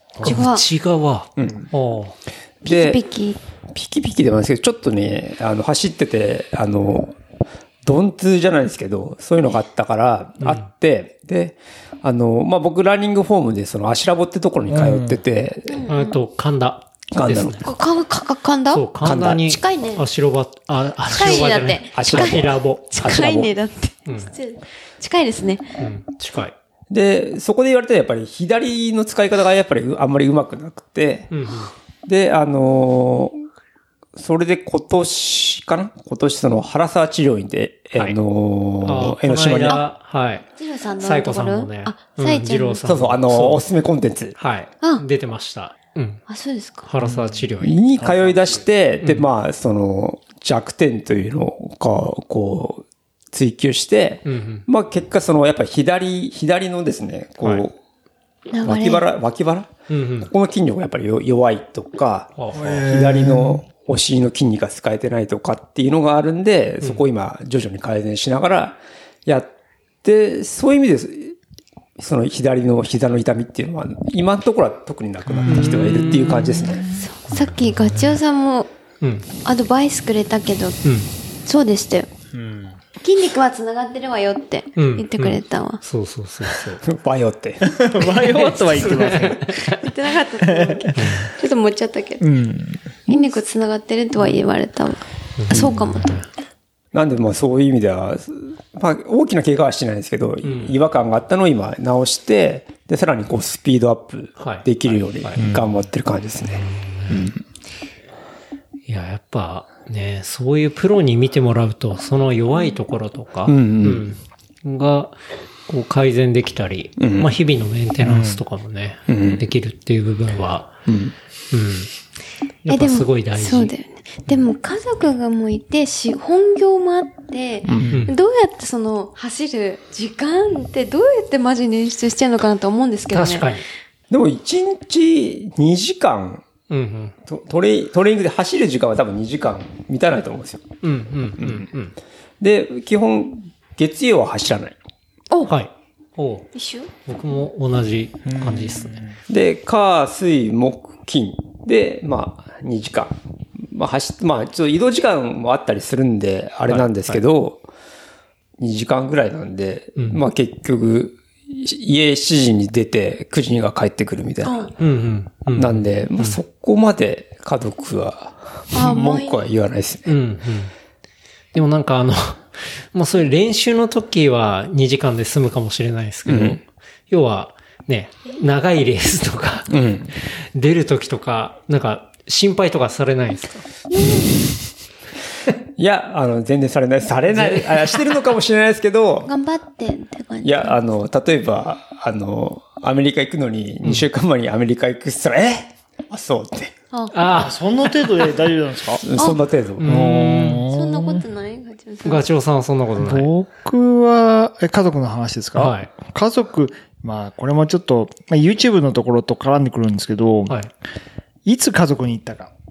内側内側。うんおーで、ピキ。ピキピキでもないですけど、ちょっとね、あの、走ってて、あの、鈍痛じゃないですけど、そういうのがあったから、あって、で、あの、まあ、僕、ランニングフォームで、その、足ラボってところに通ってて、えっと、神田。神田のですねか、か、か、かんだそう、神田に。近いねアシロバ、あ、アシロバじゃない。近いねだってアシラボ。近いね、だって。近いですね。うん、近い。で、そこで言われたら、やっぱり、左の使い方が、やっぱりう、あんまりうまくなくて、うんうん。で、あのーそれで今年かな今年、その、原沢治療院で、あのー江ノ島に、あこの間はい。ジロさんのサイコとこさんもろね。あ、うんサイち二ゃん郎の。さそんうも。そう、あのーおすすめコンテンツ。はいあ。出てました。うん。あ、そうですか。原沢治療院。に通い出して、で、まあ、その、弱点というのを、こう、追求して、うんうん。まあ、結果、その、やっぱり左、左のですね、こう、はい流脇れ。腹、脇腹うんここの筋力がやっぱりよ弱いとか、あ左のお尻の筋肉が使えてないとかっていうのがあるんで、そこを今、徐々に改善しながらやって、そういう意味で、その左の膝の痛みっていうのは、今のところは特になくなった人がいるっていう感じですね。さっきガチオさんもうん。うん。アドバイスくれたけど、そうでしたよ。筋肉は繋がってるわよってうん言ってくれたわ。そうそうそうそう。バイオって。バイオとは言ってません。言ってなかったと思うけどちょっと持っちゃったけど。うん。筋肉繋がってるとは言われたわ。あそうかもと。なんで、まあそういう意味では、まあ大きな怪我はしてないんですけど、違和感があったのを今直して、で、さらにこうスピードアップできるように頑張ってる感じですね。いや、やっぱね、そういうプロに見てもらうと、その弱いところとか、んうんが、こう改善できたり、まあ日々のメンテナンスとかもね、できるっていう部分は、うん。やっぱすごい大事。そうだよね。でも家族がもういて、し、本業もあって、どうやってその走る時間ってどうやってマジ練習してんのかなと思うんですけどね。確かに。でも1日2時間、うんうん。トトレトレーニングで走る時間は多分2時間満たないと思うんですよ。うんうんうんで、基本、月曜は走らない。うん。はい。おう一緒僕も同じ感じですね。で、火、水、木、金で、まあ、2時間。まあ、走って、まあ、ちょっと移動時間もあったりするんで、あれなんですけど、2時間ぐらいなんで、まあ結局、い家7時に出て、9時には帰ってくるみたいな。うんうんうん。なんで、まあそこまで家族は、あ文句は言わないですね。うんうん。でもなんかあの、 まあそういう練習の時は2時間で済むかもしれないですけど、要はね、長いレースとか、 ん出る時とか、なんか心配とかされないですかいや、あの、全然されない。されない。あしてるのかもしれないですけど、頑張ってって感じ。いや、あの、例えば、あの、アメリカ行くのに、2週間前にアメリカ行くっつったら、えあ、そうって。あ、あ、あそんな程度で大丈夫なんですかうんそんな程度。そんなことないガチョウさあ、ん。ガチョウさんはそんなことない。 僕は、え、家族の話ですかはい。家族、まあ、これもちょっと、まあ、YouTube のところと絡んでくるんですけど、はい。いつ家族に行ったか。